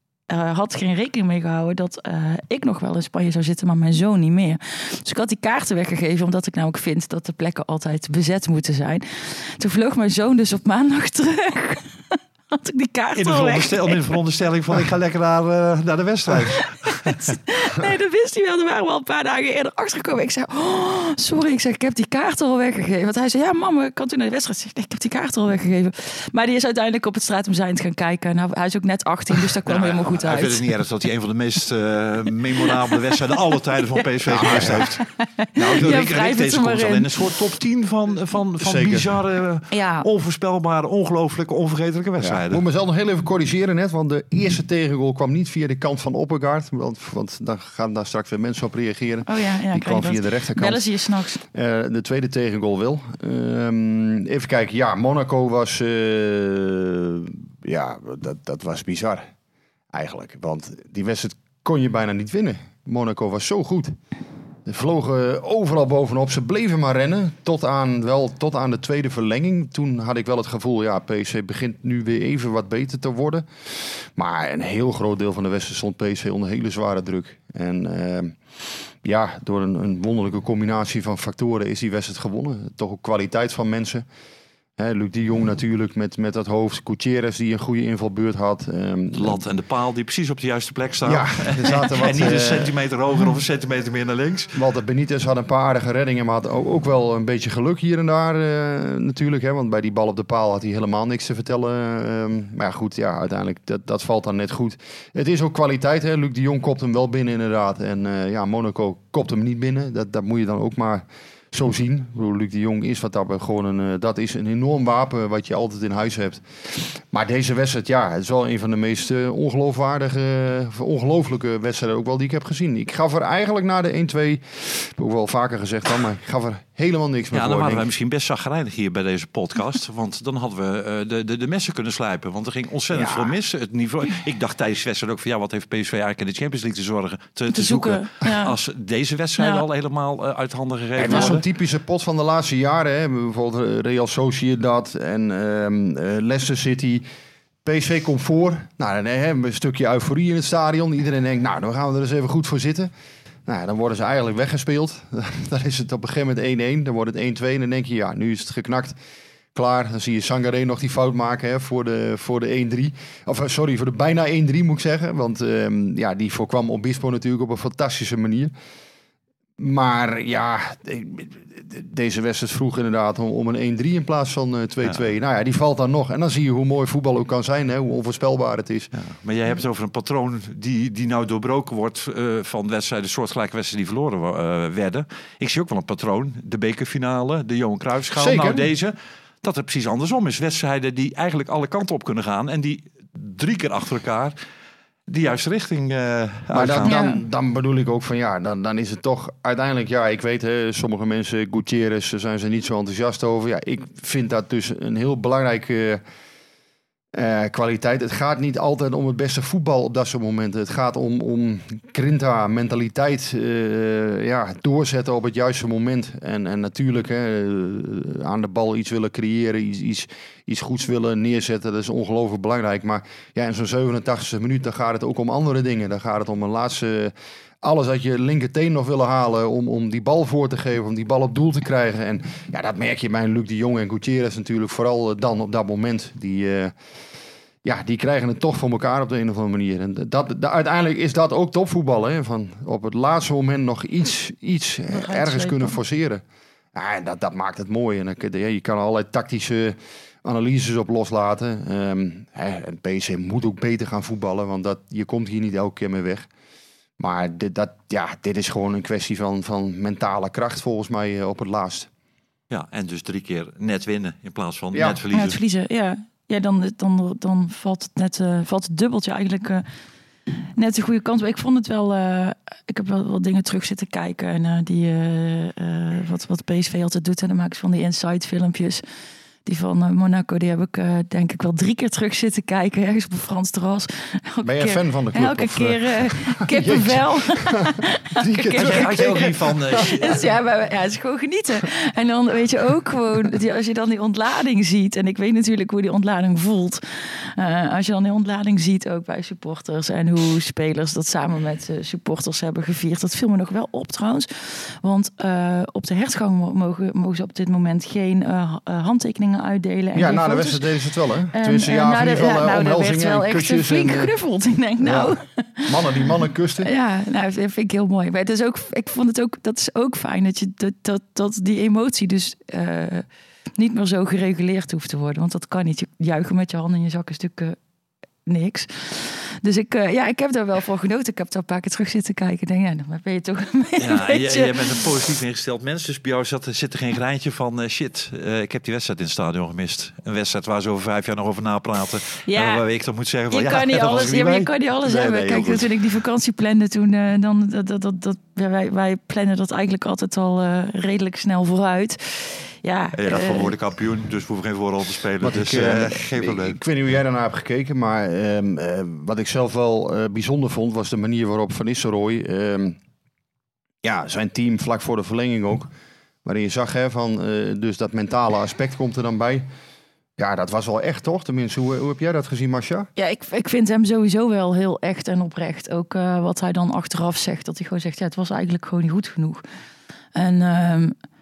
eh, had geen rekening mee gehouden dat eh, ik nog wel in Spanje zou zitten, maar mijn zoon niet meer. Dus ik had die kaarten weggegeven, omdat ik namelijk vind dat de plekken altijd bezet moeten zijn. Toen vloog mijn zoon dus op maandag terug. had ik die kaarten In de, veronderstel, in de veronderstelling van ik ga lekker naar, eh, naar de wedstrijd. Nee, dat wist hij wel. Daar waren we al een paar dagen eerder achtergekomen. Ik zei, oh, sorry. Ik zeg, ik heb die kaart al weggegeven. Want hij zei, ja mama, kan toen naar de wedstrijd? Ik zeg, nee, ik heb die kaart al weggegeven. Maar die is uiteindelijk op het Stratumzijnd gaan kijken. Nou, hij is ook net 18, dus dat kwam helemaal goed Hij vindt het uit. niet erg dat hij een van de meest eh, memorabele wedstrijden alle tijden van PSV geweest heeft. Nou, ik wil Ja, Rick, het deze er maar komt al in. in een soort top 10 van, van, van Zeker. bizarre, Ja. onvoorspelbare, ongelooflijke, onvergetelijke Ja, ik wedstrijden. moet mezelf nog heel even corrigeren net, want de eerste tegengoal kwam niet via de kant van Oppergaard, want, want daar gaan daar straks weer mensen op reageren. Oh ja, ja Die kwam je via dat. de rechterkant. Bellen ze je s'nachts. Eh, de tweede tegengoal wel. Ehm, even kijken, ja, Monaco was, eh, ja, dat, dat was bizar eigenlijk, want die wedstrijd kon je bijna niet winnen. Monaco was zo goed. Ze vlogen overal bovenop. Ze bleven maar rennen. Tot aan, wel, tot aan de tweede verlenging. Toen had ik wel het gevoel, ja, PSV begint nu weer even wat beter te worden. Maar een heel groot deel van de wedstrijd stond PSV onder hele zware druk. En ehm, ja, door een, een wonderlijke combinatie van factoren is die wedstrijd gewonnen. Toch ook kwaliteit van mensen. Hè, Luc de Jong natuurlijk met, met dat hoofd. Gutierrez die een goede invalbeurt had. De lat en de paal die precies op de juiste plek staan. Ja, er zaten wat, en niet een eh, centimeter hoger of een centimeter meer naar links. Walter Benitez had een paar aardige reddingen, maar had ook, ook wel een beetje geluk hier en daar eh, natuurlijk. Hè, want bij die bal op de paal had hij helemaal niks te vertellen. ehm, maar goed, ja, uiteindelijk, dat, dat valt dan net goed. Het is ook kwaliteit, hè. Luc de Jong kopt hem wel binnen inderdaad. En eh, ja, Monaco kopt hem niet binnen. Dat, dat moet je dan ook maar zo zien. Luc de Jong is wat dat gewoon een, eh, dat is een enorm wapen wat je altijd in huis hebt. Maar deze wedstrijd, ja, het is wel een van de meest eh, ongeloofwaardige, of ongelooflijke wedstrijden ook wel die ik heb gezien. Ik gaf er eigenlijk na de 1-2, heb ik ook wel vaker gezegd dan, maar ik gaf er helemaal niks meer Ja, voor. dan waren wij misschien best zagrijnig hier bij deze podcast. want dan hadden we eh, de, de, de messen kunnen slijpen. Want er ging ontzettend Ja. veel mis. Het niveau, ik dacht tijdens de wedstrijd ook van ja, wat heeft PSV eigenlijk in de Champions League te zorgen? Te, te, zoeken. zoeken, ja. Als deze wedstrijd Ja. al helemaal eh, uit handen gegeven Het was zo'n typische pot van de laatste jaren. Hè. Bijvoorbeeld eh, Real Sociedad en ehm, eh, Leicester City. PSV komt voor. Nou, dan hebben we een stukje euforie in het stadion. Iedereen denkt, nou, dan gaan we er eens even goed voor zitten. Nou, dan worden ze eigenlijk weggespeeld. dan is het op een gegeven moment 1-1. Dan wordt het 1-2. En dan denk je, ja, nu is het geknakt. Klaar. Dan zie je Sangaré nog die fout maken hè, voor de, voor de 1-3. Of eh, sorry, voor de bijna 1-3 moet ik zeggen. Want ehm, ja, die voorkwam Obispo natuurlijk op een fantastische manier. Maar ja, de- de- deze wedstrijd vroeg inderdaad om, om een 1-3 in plaats van eh, 2-2. Nou ja, die valt dan nog. En dan zie je hoe mooi voetbal ook kan zijn, hè, hoe onvoorspelbaar het is. Ja, maar jij hebt het over een patroon die, die nou doorbroken wordt eh, van wedstrijden, soortgelijke wedstrijden die verloren eh, werden. Ik zie ook wel een patroon. De bekerfinale, de Johan Cruijffschaal, nou deze. Dat het precies andersom is. Wedstrijden die eigenlijk alle kanten op kunnen gaan en die drie keer achter elkaar de juiste richting eh Maar dan, dan, dan bedoel ik ook van ja, dan, dan is het toch uiteindelijk, ja, ik weet, hè, sommige mensen, Gutierrez, daar zijn ze niet zo enthousiast over. Ja, ik vind dat dus een heel belangrijke eh, kwaliteit. Het gaat niet altijd om het beste voetbal op dat soort momenten. Het gaat om, om grinta, mentaliteit, eh, ja, doorzetten op het juiste moment. En, en natuurlijk hè, eh, aan de bal iets willen creëren, iets, iets, iets goeds willen neerzetten. Dat is ongelooflijk belangrijk. Maar ja, in zo'n 87e minuut, dan gaat het ook om andere dingen. Dan gaat het om een laatste... Alles uit je linkerteen nog willen halen om, om die bal voor te geven, om die bal op doel te krijgen. En ja, dat merk je bij Luc de Jong en Gutierrez natuurlijk vooral dan op dat moment. Die, ja, die krijgen het toch voor elkaar op de een of andere manier. En dat, dat, uiteindelijk is dat ook topvoetbal. Hè? Van op het laatste moment nog iets, iets ergens kunnen forceren. Ja, en dat, dat maakt het mooi. En dan, kun je- ja, je kan er allerlei tactische analyses op loslaten. Ehm hè, en PSV moet ook beter gaan voetballen, want dat, je komt hier niet elke keer mee weg. Maar dit, dat, ja, dit is gewoon een kwestie van, van mentale kracht volgens mij eh, op het laatst. Ja, en dus drie keer net winnen in plaats van Ja. net Ja, verliezen. het verliezen, ja. Ja, dan, dan, dan valt het net eh, valt het dubbeltje eigenlijk eh, net de goede kant. op. Ik vond het wel, eh, ik heb wel wat dingen terug zitten kijken. En die, wat, wat PSV altijd doet, en dan maakt ze van die inside filmpjes. Die van eh, Monaco, die heb ik eh, denk ik wel drie keer terug zitten kijken. Ergens op een Frans terras. Elke Ben je keer- fan van de club? Elke of, keer eh, kippenvel. eh, drie keer terug? Had je ook niet van... shit, Dus ja, maar, ja, het is gewoon genieten. En dan weet je ook gewoon, die- als je dan die ontlading ziet. En ik weet natuurlijk hoe die ontlading voelt. Eh, als je dan die ontlading ziet ook bij supporters. En hoe spelers dat samen met supporters hebben gevierd. Dat viel me nog wel op trouwens. Want eh, op de hertgang mo- mogen, mogen ze op dit moment geen eh, eh, uitdelen. En Ja, na de foto's. wedstrijd deden ze het wel, hè? En, Tenminste, eh, ja, na in de- ieder geval eh, nou, werd wel en echt kusjes. flink en, eh, geknuffeld. Ik denk, nou... Mannen die mannen kusten. Ja, nou, dat vind ik heel mooi. Maar het is ook, ik vond het ook, dat is ook fijn dat, je, dat, dat, dat die emotie dus eh, niet meer zo gereguleerd hoeft te worden. Want dat kan niet. Je juichen met je handen in je zak is natuurlijk eh, niks. Dus ik, eh, ja, ik heb daar wel van genoten. Ik heb daar een paar keer terug zitten kijken. Ik denk, ja, dan ben je toch een Ja, beetje... jij bent een positief ingesteld mens. Dus bij jou zat, zit er geen greintje van eh, shit. eh, ik heb die wedstrijd in het stadion gemist. Een wedstrijd waar ze over vijf jaar nog over napraten. Ja. Waar ik dan moet zeggen van Je ja, kan niet alles, ja, je kan niet alles Nee, hebben. nee, Kijk, goed. toen ik die vakantie plande, toen eh, dan dat, dat, dat, dat, ja, wij, wij plannen dat eigenlijk altijd al eh, redelijk snel vooruit. Ja, En je dacht van worden kampioen, dus we hoeven geen voorrol te spelen. Wat dus ik, geen ik, probleem. ik weet niet hoe jij daarnaar hebt gekeken, maar ehm, eh, wat ik zelf wel eh, bijzonder vond, was de manier waarop Van Nistelrooy ehm, ja, zijn team vlak voor de verlenging ook. Waarin je zag, hè, van, eh, dus dat mentale aspect komt er dan bij. Ja, dat was wel echt, toch? Tenminste, hoe, hoe heb jij dat gezien, Marcia? Ja, ik, ik vind hem sowieso wel heel echt en oprecht. Ook eh, wat hij dan achteraf zegt. Dat hij gewoon zegt, ja, het was eigenlijk gewoon niet goed genoeg. En ehm,